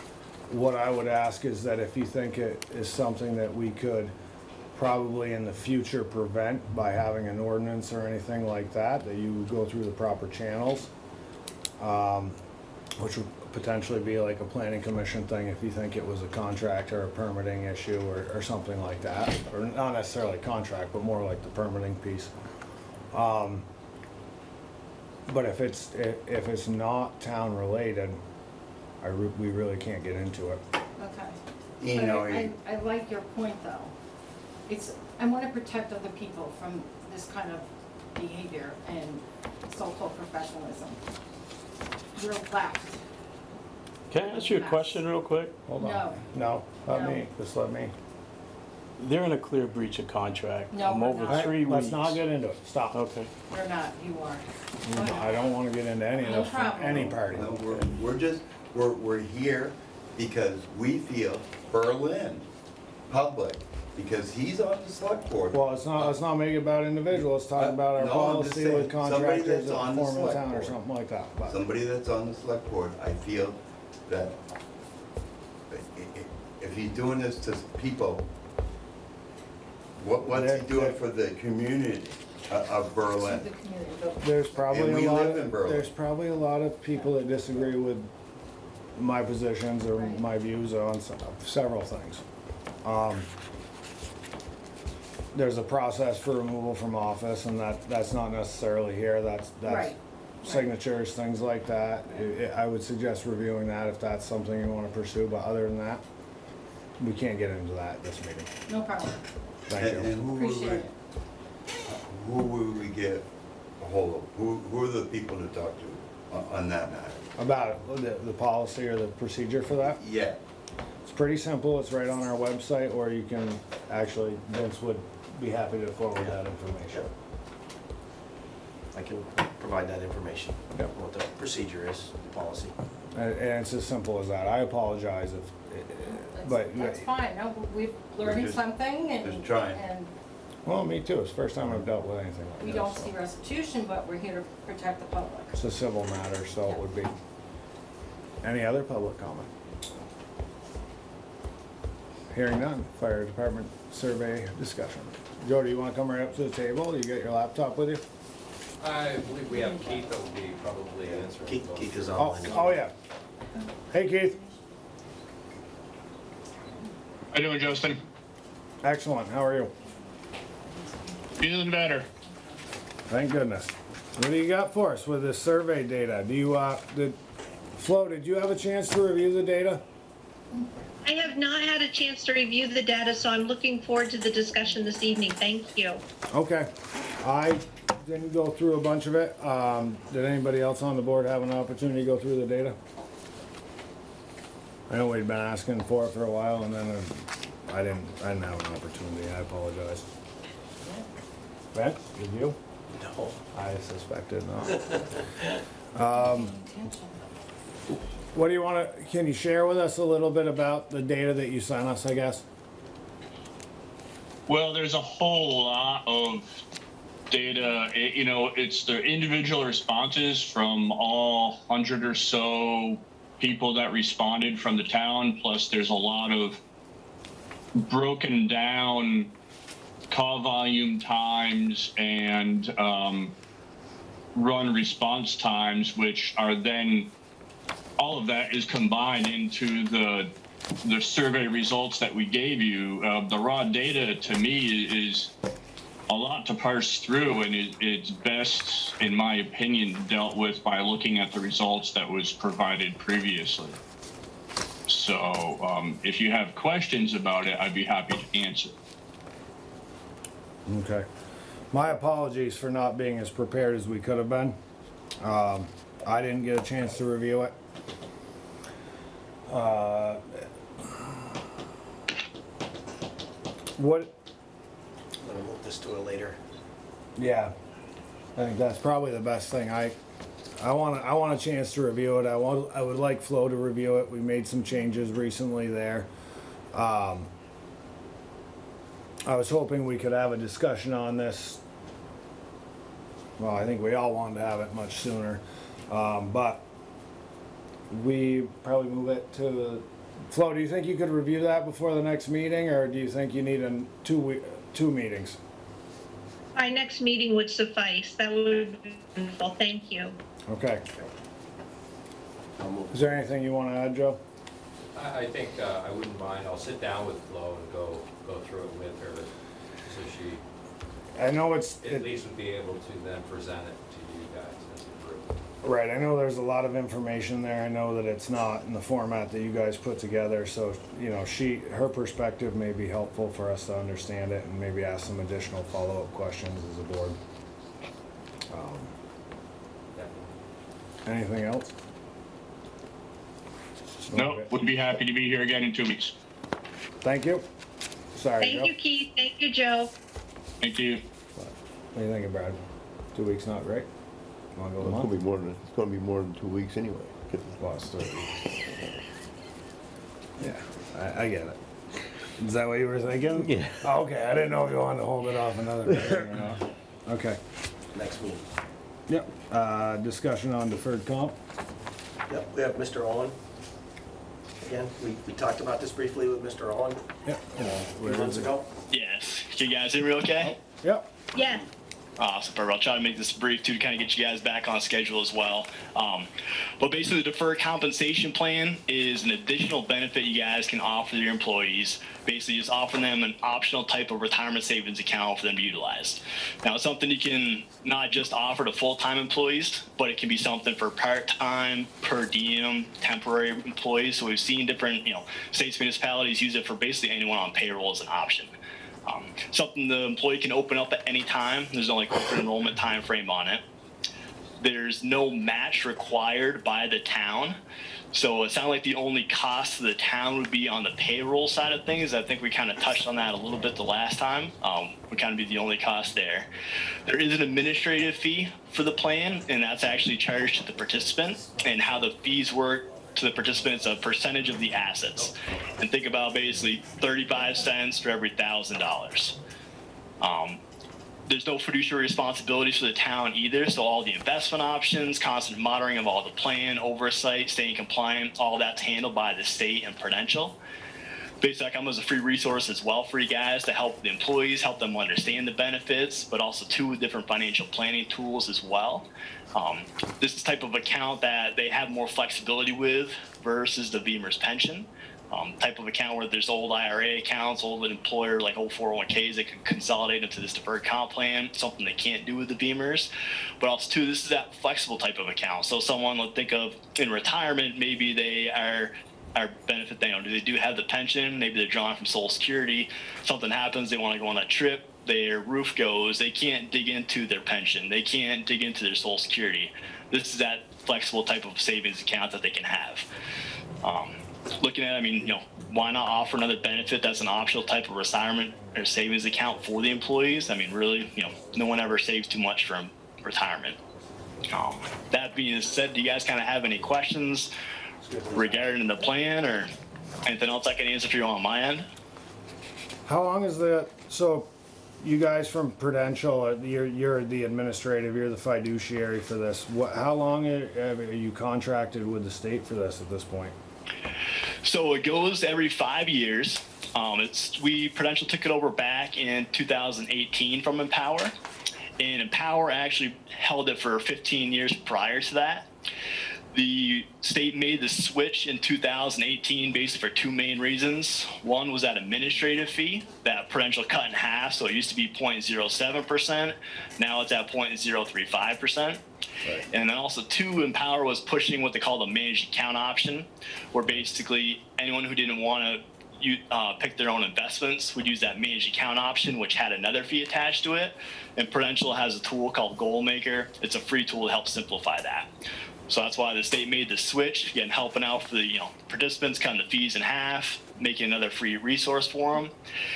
What I would ask is that if you think it is something that we could probably in the future prevent by having an ordinance or anything like that, that you would go through the proper channels which would potentially be like a planning commission thing if you think it was a contract or a permitting issue or, or something like that. Or not necessarily contract, but more like the permitting piece. Um, But if it's, i- if it's not town related, I, re- we really can't get into it. Okay. You But know, I, he- I I like your point, though. It's, I want to protect other people from this kind of behavior and so-called professionalism. You're left. Can I ask you a question real quick? Hold on. No. No, let me, just let me. They're in a clear breach of contract. No, I'm we're over not. three Let's weeks. not get into it, stop. Okay. You're not, you are. Go I don't wanna get into any No of, problem. any party. No, we're, we're just, we're, we're here because we feel Berlin, public, because he's on the select board. Well, it's not, let's not make it about individual, let's talk uh, about our No, I'm just policy saying, with somebody contractors that's that on the perform in select town or board. something like that, but. Somebody that's on the select board, I feel that i- i- if he's doing this to people, what, what's he doing that- for the community of, of Berlin? the community, There's probably And we a lot live in of, Berlin. there's probably a lot of people that disagree with my positions or Right. my views on se- several things. Um, There's a process for removal from office and that, that's not necessarily here, that's, that's Right. signatures, things like that. I- I I would suggest reviewing that if that's something you wanna pursue, but other than that, we can't get into that this meeting. no problem. Thank And- you. And who would Appreciate we, it. who would we get a hold of? Who, who are the people to talk to on, on that matter? About the, the policy or the procedure for that? Yeah, It's pretty simple, it's right on our website, or you can, actually, Vince would be happy to forward that information. I can provide that information, Yep. what the procedure is, the policy. And, and it's as simple as that, I apologize if, eh, eh, That's- but, That's fine, no, we're learning just- something and. just trying. And well, me too, it's the first time I've dealt with anything Like we like don't this. see restitution, but we're here to protect the public. It's a civil matter, so it would be. Any other public comment? Hearing none, fire department survey discussion. Joe, do you wanna come right up to the table, you got your laptop with you? I believe we have Keith that will be probably answering. Keith, those. Keith is Oh, online. oh, yeah. Hey Keith, How you doing, Justin? excellent, how are you? Feeling better. Thank goodness. What do you got for us with this survey data? Do you, uh, did, Flo, did you have a chance to review the data? I have not had a chance to review the data, so I'm looking forward to the discussion this evening. Thank you. Okay. I didn't go through a bunch of it. Um, did anybody else on the board have an opportunity to go through the data? I know we'd been asking for it for a while and then uh, I didn't, I didn't have an opportunity. I apologize. Brent, did you? No. I suspected not. What do you wanna, can you share with us a little bit about the data that you sent us, I guess? Well, there's a whole lot of data. It, you know, it's the individual responses from all hundred or so people that responded from the town. Plus, there's a lot of broken down call volume times and um, run response times, which are then all of that is combined into the the survey results that we gave you. Uh, the raw data to me is a lot to parse through, and it, it's best, in my opinion, dealt with by looking at the results that was provided previously. So, um, if you have questions about it, I'd be happy to answer. Okay. My apologies for not being as prepared as we could have been. Um, I didn't get a chance to review it. Uh, What, Gonna move this to a later. yeah, I think that's probably the best thing. I, I want, I want a chance to review it. I want, I would like Flo to review it. We made some changes recently there. Um, I was hoping we could have a discussion on this. Well, I think we all wanted to have it much sooner, um, but we probably move it to, Flo, do you think you could review that before the next meeting, or do you think you need a two we, two meetings? Our next meeting would suffice. That would be wonderful. Thank you. Okay. I'll move. Is there anything you wanna add, Joe? I, I think, uh, I wouldn't mind, I'll sit down with Flo and go, go through it with her, so she I know it's, at it- least would be able to then present it to you guys as a group. Right, I know there's a lot of information there. I know that it's not in the format that you guys put together, so, you know, she, her perspective may be helpful for us to understand it and maybe ask some additional follow-up questions as a board. Um, Anything else? No, Okay. would be happy to be here again in two weeks. Thank you. Sorry, Thank Joe. you, Keith. Thank you, Joe. Thank you. What do you thinking, Brad? Two weeks not great? Wanna go a It's gonna be more than, it's gonna be more than two weeks anyway. Well, it's three. Yeah, I, I get it. Is that what you were thinking? Yeah. Oh, Okay, I didn't know if you wanted to hold it off another meeting or not. Okay, Next meeting. yep, uh, discussion on deferred comp. Yep, we have Mr. Owen. Again, we, we talked about this briefly with Mr. Owen Yep. a few months ago. Yes. Can you guys hear me okay? Yep, Yes. Awesome. Perfect. I'll try to make this brief too to kind of get you guys back on schedule as well. Um, but basically, the deferred compensation plan is an additional benefit you guys can offer your employees. Basically, just offering them an optional type of retirement savings account for them to utilize. Now, it's something you can not just offer to full time employees, but it can be something for part time, per diem, temporary employees. So we've seen different, you know, states, municipalities use it for basically anyone on payroll as an option. Um, something the employee can open up at any time. There's no like open enrollment time frame on it. There's no match required by the town. So it sounded like the only cost to the town would be on the payroll side of things. I think we kind of touched on that a little bit the last time. Um, would kind of be the only cost there. There is an administrative fee for the plan, and that's actually charged to the participant. And how the fees work to the participants a percentage of the assets. And think about basically 35 cents for every thousand dollars. Um, there's no fiduciary responsibilities for the town either. So all the investment options, constant monitoring of all the plan, oversight, staying compliant, all that's handled by the state and Prudential. Basically, come as a free resource as well for you guys to help the employees, help them understand the benefits, but also two different financial planning tools as well. Um, this is type of account that they have more flexibility with versus the VMERS pension. Um, type of account where there's old IRA accounts, old employer like old 401ks that can consolidate into this deferred comp plan, something they can't do with the VMERS. But also too, this is that flexible type of account. So someone will think of in retirement, maybe they are are benefit they. Do they do have the pension? Maybe they're drawing from Social Security. Something happens, they want to go on that trip. Their roof goes. They can't dig into their pension. They can't dig into their Social Security. This is that flexible type of savings account that they can have. Um, looking at, I mean, you know, why not offer another benefit that's an optional type of retirement or savings account for the employees? I mean, really, you know, no one ever saves too much from retirement. Um, that being said, do you guys kind of have any questions regarding the plan or anything else I can answer for you on my end? How long is that? so you guys from Prudential, uh, you're, you're the administrative, you're the fiduciary for this. What, how long are, you contracted with the state for this at this point? So it goes every five years. Um, it's we Prudential took it over back in 2018 from Empower, and Empower actually held it for 15 years prior to that. The state made the switch in 2018 basically for two main reasons. One was that administrative fee that Prudential cut in half, so it used to be 0.07%. Now it's at 0.035%. And then also two, Empower was pushing what they call the managed account option, where basically anyone who didn't want to you uh, pick their own investments would use that managed account option, which had another fee attached to it. And Prudential has a tool called Goalmaker. It's a free tool to help simplify that. So that's why the state made the switch, again, helping out for the you know participants, cutting the fees in half, making another free resource for them.